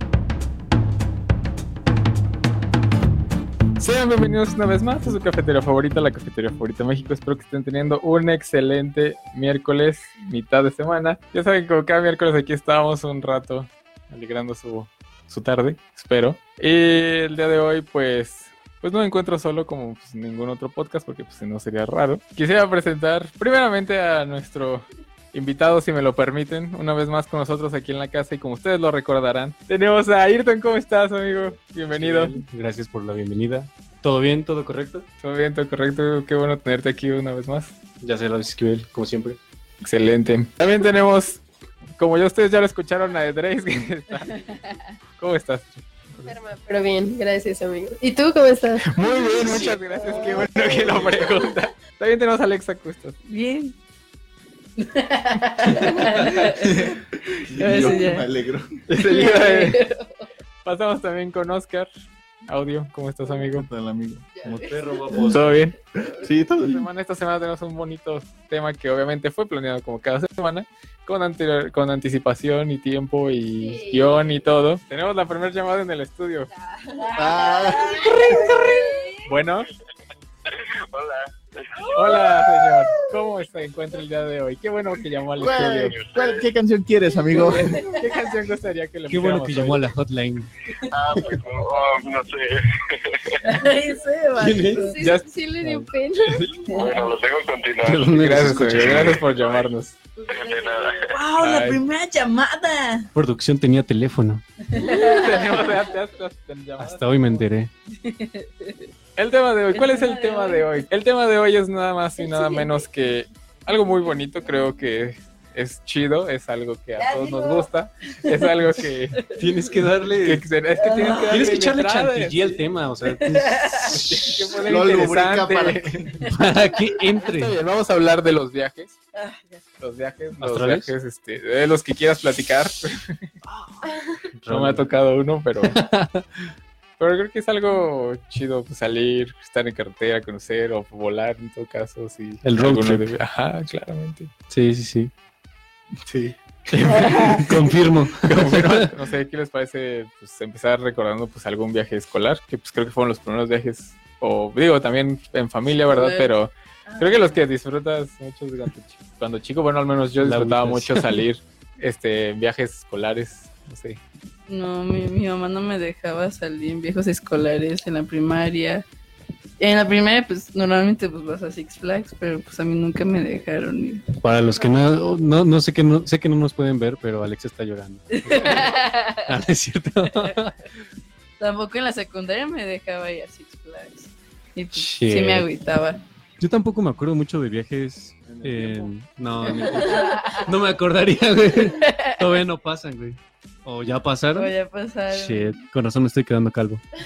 Sean bienvenidos una vez más a su cafetería favorita, la Cafetería Favorita México. Espero que estén teniendo un excelente miércoles, mitad de semana. Ya saben que como cada miércoles aquí estábamos un rato alegrando su, su tarde, espero. Y el día de hoy, pues, pues no me encuentro solo como pues, ningún otro podcast porque pues si no sería raro. Quisiera presentar primeramente a nuestro invitado, si me lo permiten, una vez más con nosotros aquí en la casa y como ustedes lo recordarán, tenemos a Ayrton. ¿Cómo estás, amigo? Bienvenido. Miguel, Gracias por la bienvenida. ¿Todo bien? ¿Todo correcto? Todo bien, todo correcto. Qué bueno tenerte aquí una vez más. Ya sé la SQL, como siempre. Excelente. También tenemos, como ya ustedes ya lo escucharon, a Edreis. que está- ¿Cómo estás? Enferma, pero bien, gracias amigo. ¿Y tú cómo estás? Muy bien, muchas gracias. Qué bueno que lo preguntas. También tenemos a Alexa Custas. Bien. Ahora sí, ya. alegro. Enseguida, eh, Pasamos también con Oscar. Audio, ¿cómo estás, amigo? ¿Qué tal, amigo? ¿Cómo te- Perro baboso. Pues, ¿Todo bien? Sí, todo Esta bien. semana, esta semana tenemos un bonito tema que obviamente fue planeado como cada semana, con, anterior, con anticipación y tiempo y Sí. guión y todo. Tenemos la primera llamada en el estudio. Ah, Bueno. Hola. Hola, señor. ¿Cómo se encuentra el día de hoy? Qué bueno que llamó al ¿Cuál- estudio. cuál- ¿Qué canción quieres, amigo? ¿Qué canción gustaría que le Qué bueno que pusiéramos llamó a la hotline. Oh, no sé. Ay, Seba. Sí, Ya- sí le dio pena. Bueno, lo tengo que continuar. Perdón, hoy? me Gracias, escuché. señor. Gracias por llamarnos. De nada. Wow, la Ay. primera llamada. Producción tenía teléfono. Tenemos hasta- hasta- hasta llamadas. Hasta hoy me enteré. El tema de hoy, El ¿cuál es tema el de tema hoy. de hoy? El tema de hoy es nada más y El nada siguiente. menos que algo muy bonito, creo que es chido, es algo que a Ya, todos nos dilo. gusta, es algo que, Tienes que que- darle. es que tienes que, darle Tienes que echarle entrada, chantilly al tema, o sea, tienes- tienes que poner Lo lubrica interesante. para que para que entre. Está bien, Vamos a hablar de los viajes, Ah, ya. los viajes, los ¿Astrales? viajes, este, de los que quieras platicar. No me ha tocado uno, pero. Pero creo que es algo chido pues, salir, estar en carretera, conocer o volar en todo caso. Sí. El road Alguno trip. de- Ajá, claramente. Sí, sí, sí. Sí. Confirmo. Pero, no sé, ¿qué les parece pues, empezar recordando pues algún viaje escolar? Que pues creo que fueron los primeros viajes, o digo, también en familia, ¿verdad? Sí. Pero Ah. creo que los que disfrutas mucho durante chi- cuando chico, bueno, al menos yo La disfrutaba agüitas. mucho salir este en viajes escolares, no sé. No, mi, mi mamá no me dejaba salir en viejos escolares, en la primaria. En la primaria, pues normalmente pues vas a Six Flags, pero pues a mí nunca me dejaron ir. Para los que no, no, no sé que no sé que no nos pueden ver, pero Alex está llorando. Ah, no es cierto. Tampoco en la secundaria me dejaba ir a Six Flags. Y pues, Shit. sí me agüitaba. Yo tampoco me acuerdo mucho de viajes. En el eh, tiempo. no, en el tiempo. no me acordaría, güey. Todavía no pasan, güey. O ya pasaron. Voy a pasar. Shit, con razón me estoy quedando calvo.